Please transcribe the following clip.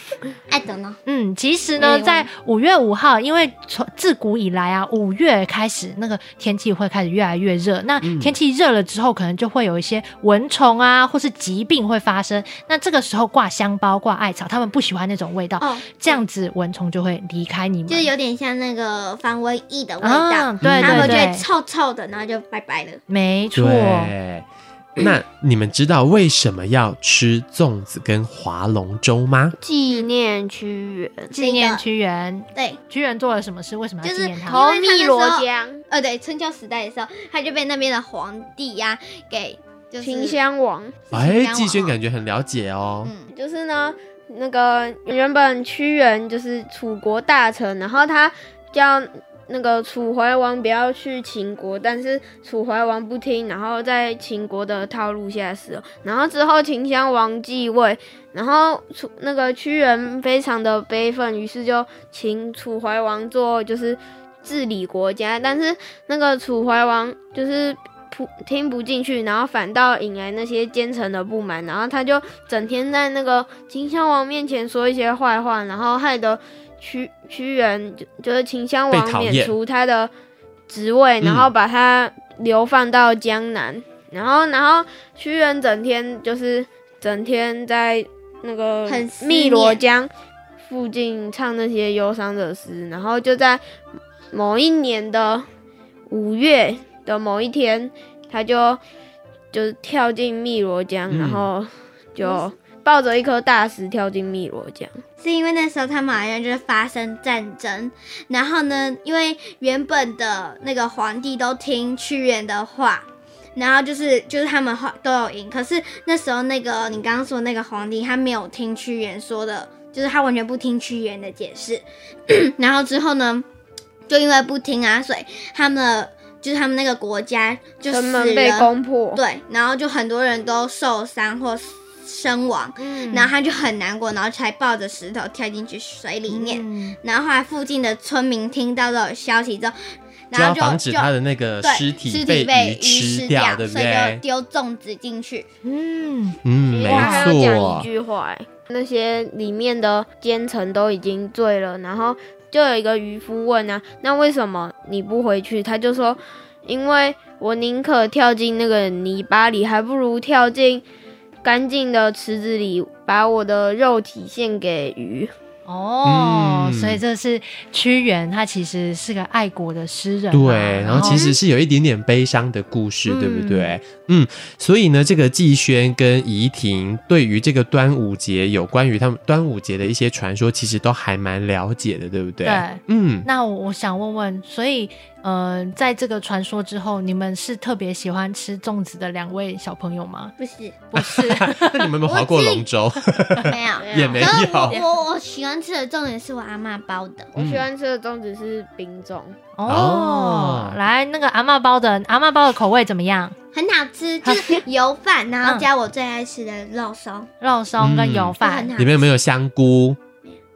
哎，等呢？嗯，其实哎呢，我啊在五月五号，因为从自古以来啊，五月开始那个天气会开始越来越热。那嗯天气热了之后，可能就会有一些蚊虫啊，或是疾病会发生。那这个时候挂香包、挂艾草，他们不喜欢那种味道，哦，这样子蚊虫就会离开你们。就是有点像那个防蚊液的味道，嗯啊对然后对就会对，臭臭的，然后就拜拜了。没错。对。那你们知道为什么要吃粽子跟划龙舟吗？纪念屈原，纪念屈原，对，屈原做了什么事？为什么要就纪是念他？因投为他汨那时候罗江，呃，对，春秋时代的时候，他就被那边的皇帝呀、给就是秦襄王。哎，襄季轩王感觉很了解哦。嗯，就是呢，那个原本屈原就是楚国大臣，然后他叫那个楚怀王不要去秦国，但是楚怀王不听，然后在秦国的套路下死了。然后之后秦襄王继位，然后呃楚那个屈原非常的悲愤，于是就请楚怀王做就是治理国家，但是那个楚怀王就是不呃听不进去，然后反倒引来那些奸臣的不满，然后他就整天在那个秦襄王面前说一些坏话，然后害得屈屈原就就是秦襄被王讨厌免除他的职位，嗯然后把他流放到江南，然后然后屈原整天就是整天在那个很思汨罗念江附近唱那些忧伤的诗，然后就在某一年的五月的某一天，他就就是跳进汨罗江，嗯然后就抱着一颗大石跳进汨罗江。是因为那时候他们好像就是发生战争，然后呢，因为原本的那个皇帝都听屈原的话，然后就是就是他们话都有赢，可是那时候那个你刚刚说那个皇帝他没有听屈原说的，就是他完全不听屈原的解释， 然后之后呢，就因为不听啊，所以他们的就是他们那个国家就城死门被了攻破，对，然后就很多人都受伤或身亡，嗯然后他就很难过，然后才抱着石头跳进去水里面。嗯然后后来附近的村民听到这种消息之后，就然要后就防止就他的那个对尸体被被鱼吃掉，对不所以对就？丢粽子进去。嗯，嗯，没哇还要讲一错。句话、哎那些里面的奸臣都已经醉了，然后就有一个渔夫问啊，那为什么你不回去？他就说，因为我宁可跳进那个泥巴里，还不如跳进干净的池子里，把我的肉体献给鱼。哦，嗯所以这是屈原，他其实是个爱国的诗人啊嘛。对，然后其实是有一点点悲伤的故事，对不嗯对？嗯，所以呢，这个季轩跟怡婷对于这个端午节有关于他们端午节的一些传说，其实都还蛮了解的，对不对？对嗯， 那我我想问问，所以呃，在这个传说之后，你们是特别喜欢吃粽子的两位小朋友吗？ 不是，不是，那你们有没有划过龙舟？没有。也没啊可是我有我我喜欢吃的粽子是我阿妈包的，嗯我喜欢吃的粽子是冰粽，哦哦，来那个阿嬷包的阿嬷包的口味怎么样？很好 吃，就是油饭，然后嗯加我最爱吃的肉 松，肉松嗯跟油就饭、很好里面有没有香菇？